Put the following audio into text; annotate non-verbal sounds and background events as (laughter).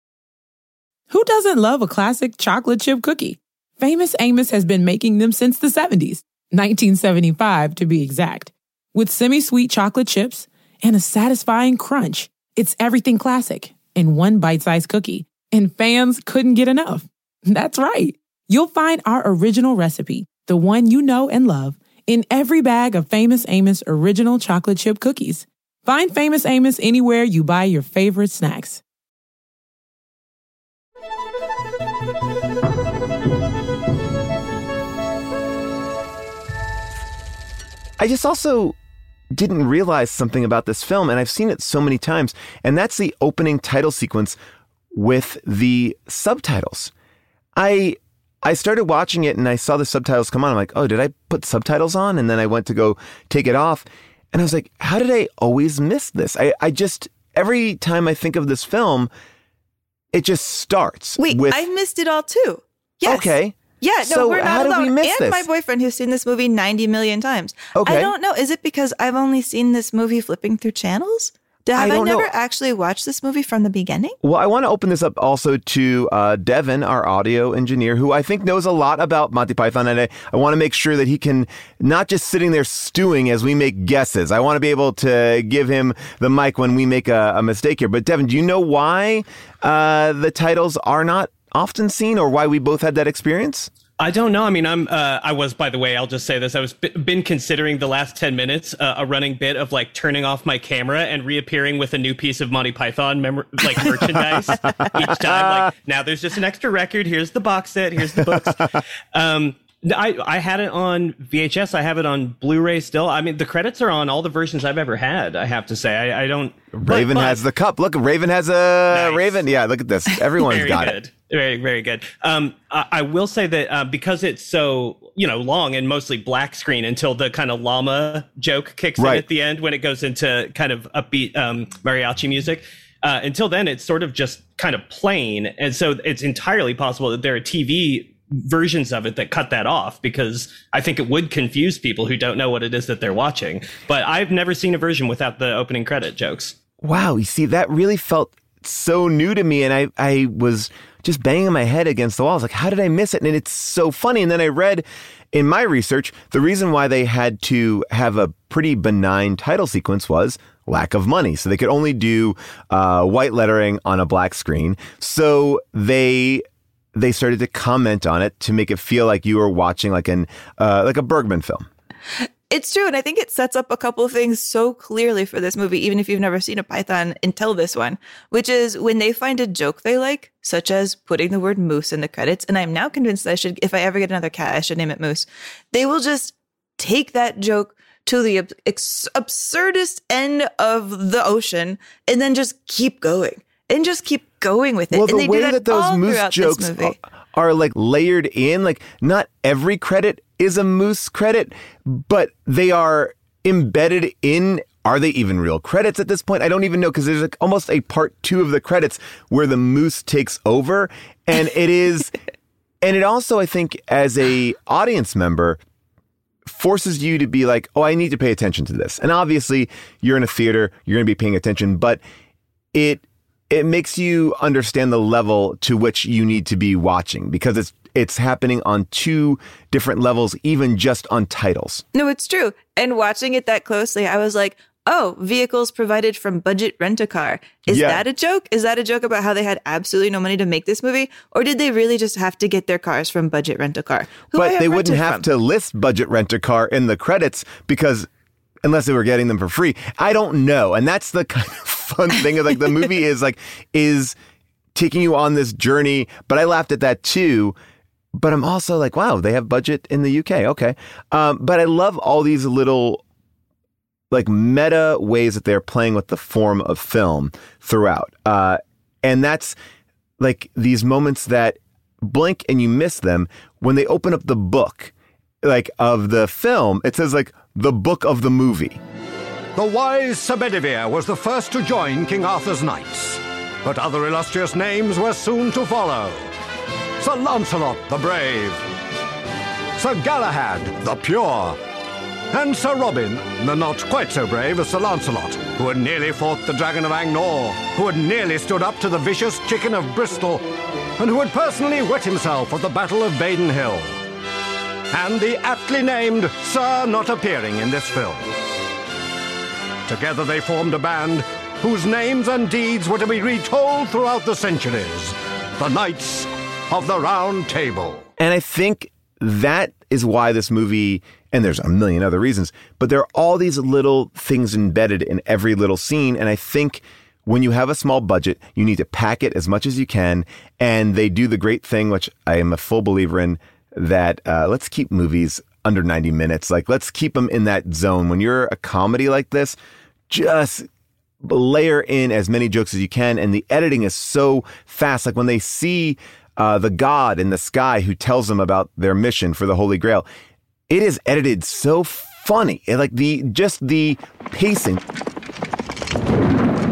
Who doesn't love a classic chocolate chip cookie? Famous Amos has been making them since the 70s, 1975 to be exact. With semi sweet chocolate chips and a satisfying crunch, it's everything classic in one bite sized cookie, and fans couldn't get enough. (laughs) That's right. You'll find our original recipe, the one you know and love, in every bag of Famous Amos original chocolate chip cookies. Find Famous Amos anywhere you buy your favorite snacks. I just also didn't realize something about this film, and I've seen it so many times, and that's the opening title sequence with the subtitles. I I started watching it and I saw the subtitles come on. I'm like, oh, did I put subtitles on? And then I went to go take it off, and I was like, how did I always miss this? I, I just every time I think of this film, it just starts. Wait, with I missed it all too. Yes. okay. Yeah, no, So we're not alone. we miss and this? my boyfriend, who's seen this movie 90 million times. Okay. I don't know. Is it because I've only seen this movie flipping through channels? Did, I have I, never know. actually watched this movie from the beginning? Well, I want to open this up also to uh, Devin, our audio engineer, who I think knows a lot about Monty Python, and I, I want to make sure that he can not just sitting there stewing as we make guesses. I want to be able to give him the mic when we make a, a mistake here. But Devin, do you know why uh, the titles are not often seen, or why we both had that experience? I don't know. I mean, I'm. Uh, I was, by the way. I'll just say this. I was b- been considering the last ten minutes uh, a running bit of like turning off my camera and reappearing with a new piece of Monty Python mem- like merchandise (laughs) each time. Like now, there's just an extra record. Here's the box set. Here's the books. (laughs) Um, I I had it on VHS. I have it on Blu-ray still. I mean, the credits are on all the versions I've ever had. I have to say. I, I don't. Raven but- has the cup. Look, Raven has a Nice. Raven. Yeah, look at this. (laughs) Everyone's very got good. it. Very, very good. Um, I, I will say that uh, because it's so you know long and mostly black screen until the kind of llama joke kicks Right. in at the end when it goes into kind of upbeat um, mariachi music. Uh, until then, it's sort of just kind of plain, and so it's entirely possible that there are TV versions of it that cut that off because I think it would confuse people who don't know what it is that they're watching. But I've never seen a version without the opening credit jokes. Wow, you see, that really felt so new to me, and I I was just banging my head against the wall. I was like, how did I miss it? And it's so funny. And then I read in my research the reason why they had to have a pretty benign title sequence was lack of money. So they could only do uh, white lettering on a black screen. So they they started to comment on it to make it feel like you were watching like an uh, like a Bergman film. It's true. And I think it sets up a couple of things so clearly for this movie, even if you've never seen a Python until this one, which is when they find a joke they like, such as putting the word moose in the credits. And I'm now convinced that I should, if I ever get another cat, I should name it Moose. They will just take that joke to the ab- ex- absurdist end of the ocean and then just keep going and just keep going with it. Well, and the they way that, that those moose jokes. Are, like layered in, like not every credit is a moose credit, but they are embedded in. Are they even real credits at this point? I don't even know because there's like almost a part two of the credits where the moose takes over, and it is, (laughs) and it also I think as a audience member forces you to be like, oh, I need to pay attention to this. And obviously, you're in a theater, you're going to be paying attention, but it it makes you understand the level to which you need to be watching because it's it's happening on two different levels, even just on titles. No, it's true. And watching it that closely, I was like, oh, vehicles provided from budget rent a car. Is Yeah. that a joke? Is that a joke about how they had absolutely no money to make this movie? Or did they really just have to get their cars from budget rent a car? But they wouldn't have from. to list budget rent a car in the credits because unless they were getting them for free. I don't know. And that's the kind of fun thing of like the movie (laughs) is like is taking you on this journey, but I laughed at that too. But I'm also like, wow, they have budget in the UK. Okay. Um, but I love all these little like meta ways that they're playing with the form of film throughout. Uh, and that's like these moments that blink and you miss them when they open up the book like of the film. It says like the book of the movie. The wise Sir Bedivere was the first to join King Arthur's knights, but other illustrious names were soon to follow. Sir Lancelot the Brave, Sir Galahad the Pure, and Sir Robin, the not quite so brave as Sir Lancelot, who had nearly fought the Dragon of Angnor, who had nearly stood up to the vicious Chicken of Bristol, and who had personally wet himself at the Battle of Badon Hill. And the aptly named Sir not appearing in this film. Together they formed a band whose names and deeds were to be retold throughout the centuries. The Knights of the Round Table. And I think that is why this movie, and there's a million other reasons, but there are all these little things embedded in every little scene. And I think when you have a small budget, you need to pack it as much as you can. And they do the great thing, which I am a full believer in, that uh, let's keep movies under 90 minutes. Like, let's keep them in that zone. When you're a comedy like this, just layer in as many jokes as you can. And the editing is so fast. Like when they see uh, the god in the sky who tells them about their mission for the Holy Grail, it is edited so funny. Like the just the pacing.